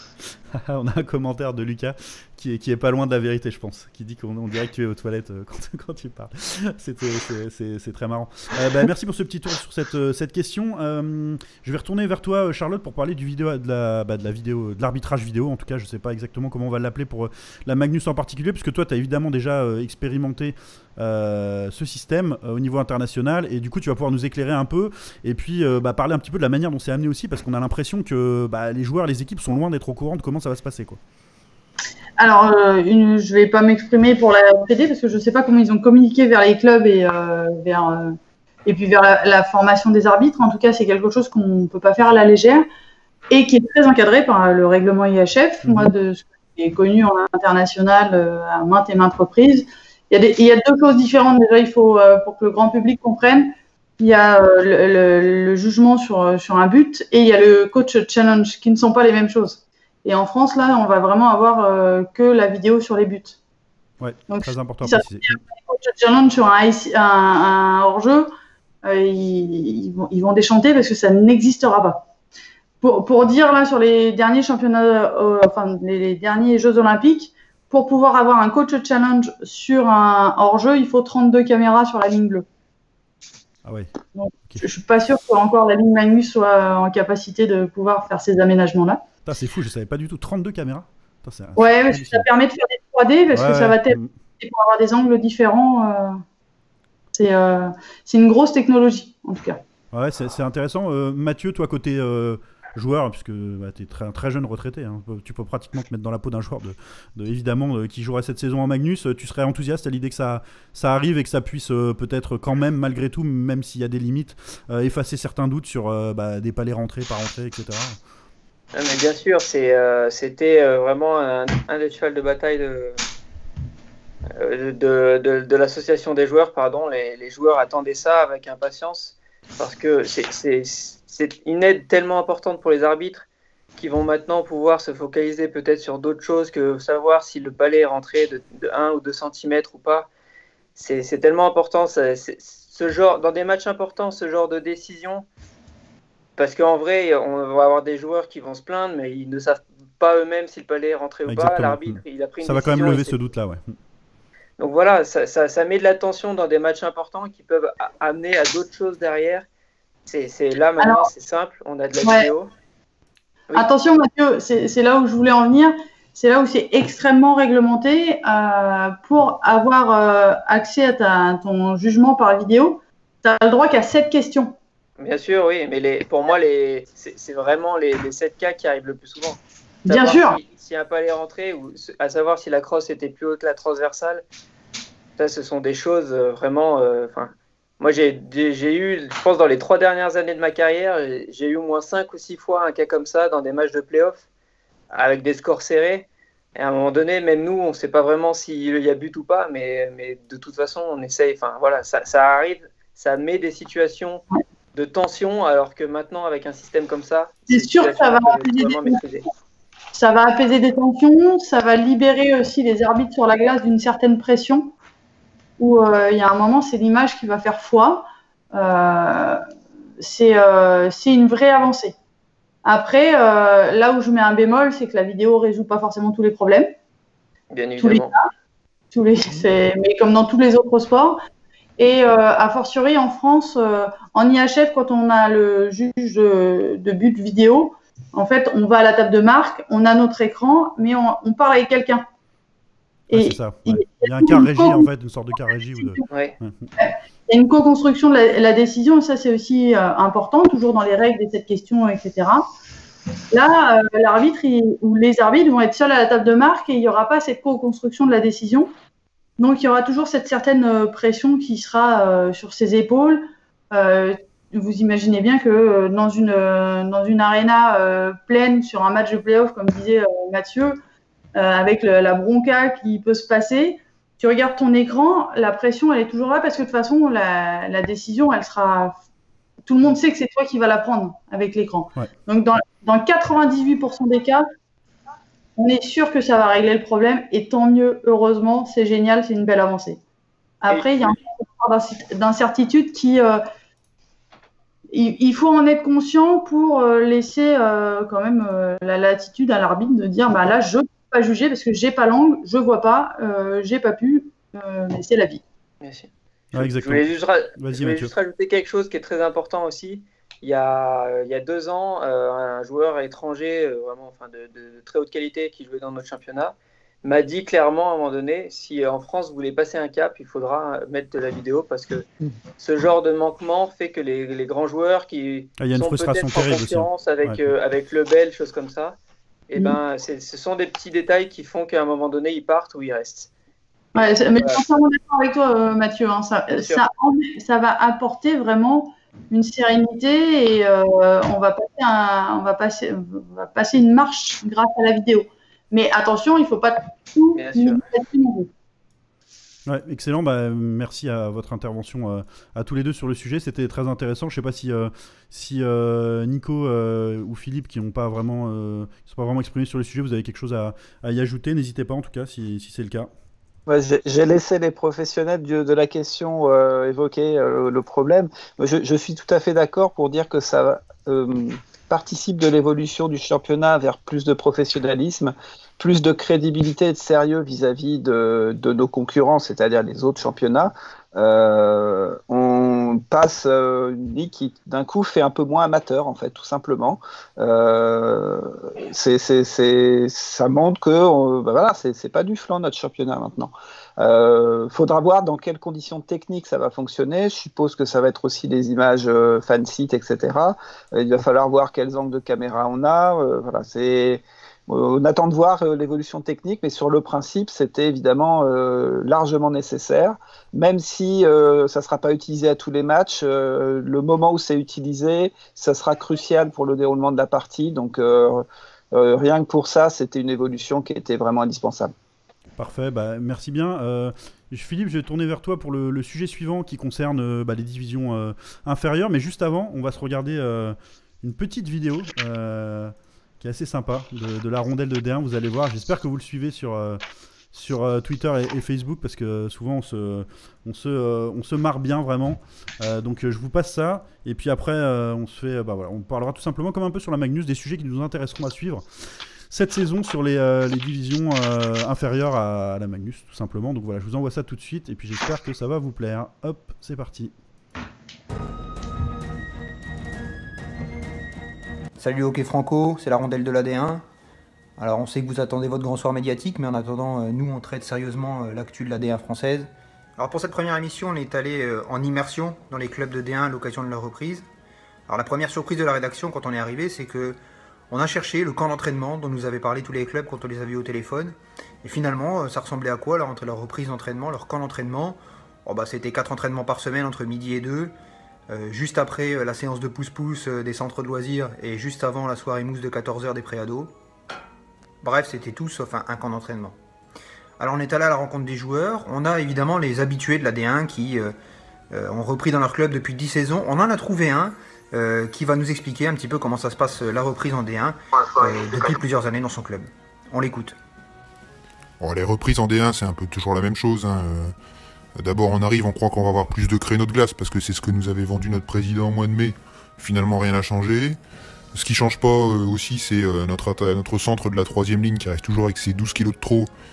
On a un commentaire de Lucas qui, est, pas loin de la vérité, je pense. Qui dit qu'on dirait que tu es aux toilettes euh, quand, quand tu parles. C'est très marrant. Euh, bah, merci pour ce petit tour sur cette, euh, cette question. je vais retourner vers toi, Charlotte, pour parler du vidéo, de la, bah, de la vidéo, de l'arbitrage vidéo. En tout cas, je sais pas exactement comment on va l'appeler pour la Magnus en particulier, puisque toi, tu as évidemment déjà expérimenté ce système au niveau international, et du coup, tu vas pouvoir nous éclairer un peu, et puis bah, parler un petit peu de la manière dont c'est amené aussi, parce qu'on a l'impression que les joueurs, les équipes sont loin d'être au courant de comment ça va se passer, quoi. Alors, euh, une, je ne vais pas m'exprimer pour la PD parce que je ne sais pas comment ils ont communiqué vers les clubs et, euh, vers, euh, et puis vers la, formation des arbitres. En tout cas, c'est quelque chose qu'on ne peut pas faire à la légère et qui est très encadré par le règlement IHF. Mhm. Moi, de ce qui est connu en international à maintes et maintes reprises, il y, a il y a deux choses différentes. Déjà, il faut, pour que le grand public comprenne, il y a le, le, jugement sur, sur un but et il y a le coach challenge qui ne sont pas les mêmes choses. Et en France, là, on va vraiment avoir euh, que la vidéo sur les buts. Ouais, Donc, très important à préciser. challenge sur un, un, hors-jeu, euh, ils, vont, ils, vont, déchanter parce que ça n'existera pas. Pour, pour, dire là sur les derniers championnats, euh, enfin les, derniers Jeux Olympiques, pour pouvoir avoir un coach challenge sur un hors-jeu, il faut 32 caméras sur la ligne bleue. Ah ouais. Je, ne suis pas sûr que encore la ligne Magnus soit en capacité de pouvoir faire ces aménagements-là c'est fou, je savais pas du tout. 32 caméras Ouais, ça permet de faire des 3D parce que ça va t'aider pour avoir des angles différents. Euh, euh, c'est une grosse technologie, en tout cas. Ouais, c'est intéressant. Euh, Mathieu, toi, côté joueur, puisque bah, tu es très, très jeune retraité, hein, tu peux pratiquement te mettre dans la peau d'un joueur de, évidemment qui jouerait cette saison en Magnus. Tu serais enthousiaste à l'idée que ça, ça arrive et que ça puisse peut-être quand même, malgré tout, même s'il y a des limites, effacer certains doutes sur bah, des palais rentrés, pas rentrés, etc. Mais bien sûr, euh, c'était euh, vraiment un, des chevals de bataille de, euh, de, l'association des joueurs. Pardon. Les, joueurs attendaient ça avec impatience parce que c'est une aide tellement importante pour les arbitres qui vont maintenant pouvoir se focaliser peut-être sur d'autres choses que savoir si le palais est rentré de, 1 ou 2 cm ou pas. C'est tellement important. ce genre, dans des matchs importants, ce genre de décision, parce qu'en vrai, on va avoir des joueurs qui vont se plaindre, mais ils ne savent pas eux-mêmes s'il peut aller rentrer ou pas. L'arbitre, il a pris une Ça va quand même lever ce doute-là, ouais. Donc voilà, ça, ça, met de la tension dans des matchs importants qui peuvent amener à d'autres choses derrière. C'est là maintenant, c'est simple, on a de la vidéo. Attention Mathieu, c'est là où je voulais en venir. C'est là où c'est extrêmement réglementé. Euh, pour avoir euh, accès à, ta, ton jugement par vidéo, tu as le droit qu'à 7 questions. Bien sûr, oui, mais les, pour moi, les, c'est vraiment les, les 7 cas qui arrivent le plus souvent. Bien sûr. Si, un palais rentré, ou à savoir si la crosse était plus haute que la transversale, ça, ce sont des choses euh, vraiment. Euh, moi, j'ai eu, je pense, dans les trois dernières années de ma carrière, j'ai eu au moins 5 ou 6 fois un cas comme ça dans des matchs de playoff avec des scores serrés. Et à un moment donné, même nous, on ne sait pas vraiment s'il y a but ou pas, mais, mais de toute façon, on essaye. Enfin, voilà, ça, ça arrive, ça met des situations de tension, alors que maintenant, avec un système comme ça, c'est sûr que ça va, apaiser des... ça va apaiser des tensions, ça va libérer aussi les arbitres sur la glace d'une certaine pression, où euh, il y a un moment, c'est l'image qui va faire foi. Euh, euh, c'est une vraie avancée. Après, là où je mets un bémol, c'est que la vidéo résout pas forcément tous les problèmes. Bien évidemment. Tous les, mais comme dans tous les autres sports, et euh, a fortiori en France, euh, en IHF, quand on a le juge de, but vidéo, en fait, on va à la table de marque, on a notre écran, mais on, parle avec quelqu'un. c'est ça. Il y a un cas régie, en fait, une sorte de cas régie. Il y a une co-construction de la, décision, et ça, c'est aussi euh, important, toujours dans les règles de cette question, etc. Là, l'arbitre ou les arbitres vont être seuls à la table de marque et il n'y aura pas cette co-construction de la décision. Donc, il y aura toujours cette certaine euh, pression qui sera euh, sur ses épaules. Euh, vous imaginez bien que dans une, dans une arena pleine sur un match de playoff, comme disait Mathieu, avec la bronca qui peut se passer, tu regardes ton écran, la pression, elle est toujours là parce que de toute façon, la, la décision, elle sera. Tout le monde sait que c'est toi qui vas la prendre avec l'écran. Donc, dans, dans 98% des cas, on est sûr que ça va régler le problème et tant mieux, heureusement, c'est génial, c'est une belle avancée. Après, il y a un d'incertitude qui. Euh, il, faut en être conscient pour euh, laisser euh, quand même la latitude à l'arbitre de dire bah là, je pas juger parce que j'ai pas langue, je vois pas, euh, j'ai pas pu, euh, mais c'est la vie. Merci. Je exactement. voulais juste, ra- Vas-y, je voulais Mathieu. juste rajouter quelque chose qui est très important aussi. Il y a, euh, il y a deux ans, euh, un joueur étranger, euh, vraiment enfin, de, de très haute qualité, qui jouait dans notre championnat, m'a dit clairement à un moment donné, si en France vous voulez passer un cap, il faudra mettre de la vidéo parce que ce genre de manquement fait que les, les grands joueurs qui Ah, il y a une sont frustration peut-être en hein. concurrence avec, Ouais. euh, avec le Bel, choses comme ça, et Mm. ben, c'est- ce sont des petits détails qui font qu'à un moment donné, ils partent ou ils restent. Ouais, mais je suis entièrement d'accord avec toi, Mathieu. hein. Ça va apporter vraiment une sérénité et euh, on, va passer un- on, va passer, on va passer une marche grâce à la vidéo. Mais attention, il ne faut pas tout. Ouais, excellent. Bah, merci à votre intervention euh, à tous les deux sur le sujet. C'était très intéressant. Je sais pas si, euh, si euh, Nico euh, ou Philippe, qui n'ont pas vraiment, euh, qui sont pas vraiment exprimés sur le sujet, vous avez quelque chose à, à y ajouter. N'hésitez pas en tout cas si, si c'est le cas. J'ai- laissé les professionnels de, la question euh, évoquer euh, le problème. Je, suis tout à fait d'accord pour dire que ça euh, participe de l'évolution du championnat vers plus de professionnalisme, plus de crédibilité et de sérieux vis-à-vis de nos concurrents, c'est-à-dire les autres championnats. Euh, on passe euh, une ligue qui d'un coup fait un peu moins amateur en fait tout simplement euh, ça montre que bah voilà, c'est, pas du flanc notre championnat maintenant. Faudra voir dans quelles conditions techniques ça va fonctionner. Je suppose que ça va être aussi des images fan site, etc. Il va falloir voir quels angles de caméra on a. Voilà, c'est on attend de voir euh, l'évolution technique, mais sur le principe, c'était évidemment euh, largement nécessaire. Même si euh, ça ne sera pas utilisé à tous les matchs, euh, le moment où c'est utilisé, ça sera crucial pour le déroulement de la partie. Donc euh, euh, rien que pour ça, c'était une évolution qui était vraiment indispensable. Parfait, bah, merci bien. Euh, Philippe, je vais tourner vers toi pour le, sujet suivant qui concerne euh, bah, les divisions euh, inférieures. Mais juste avant, on va se regarder euh, une petite vidéo euh, qui est assez sympa de, la rondelle de D1. Vous allez voir, j'espère que vous le suivez sur, euh, sur euh, Twitter et, Facebook parce que souvent on se, on se, euh, on se marre bien vraiment. Donc je vous passe ça. Et puis après, on se fait, bah, voilà, on parlera tout simplement comme un peu sur la Magnus des sujets qui nous intéresseront à suivre cette saison sur les, les divisions inférieures à, à la Magnus, tout simplement. Donc voilà, je vous envoie ça tout de suite et puis j'espère que ça va vous plaire. Hop, c'est parti. Salut Hockey Franco, c'est la rondelle de l'AD1. Alors on sait que vous attendez votre grand soir médiatique, mais en attendant, euh, nous on traite sérieusement euh, l'actu de l'AD1 française. Alors pour cette première émission, on est allé euh, en immersion dans les clubs de D1 à l'occasion de leur reprise. Alors la première surprise de la rédaction quand on est arrivé, c'est que on a cherché le camp d'entraînement dont nous avaient parlé tous les clubs quand on les avait eu au téléphone. Et finalement, ça ressemblait à quoi entre leur reprise d'entraînement, leur camp d'entraînement? Oh, bah, C'était 4 entraînements par semaine entre midi et 2. Euh, juste après euh, la séance de pouce-pouce euh, des centres de loisirs et juste avant la soirée mousse de 14h des préados. Bref, c'était tout sauf un, camp d'entraînement. Alors on est allé à la rencontre des joueurs. On a évidemment les habitués de la D1 qui ont repris dans leur club depuis 10 saisons. On en a trouvé un qui va nous expliquer un petit peu comment ça se passe la reprise en D1 euh, depuis plusieurs années dans son club. On l'écoute. Bon, les reprises en D1, c'est un peu toujours la même chose. hein, D'abord, on arrive, on croit qu'on va avoir plus de créneaux de glace parce que c'est ce que nous avait vendu notre président au mois de mai. Finalement, rien n'a changé. Ce qui change pas euh, aussi, c'est euh, notre, notre centre de la troisième ligne qui reste toujours avec ses 12 kilos de trop,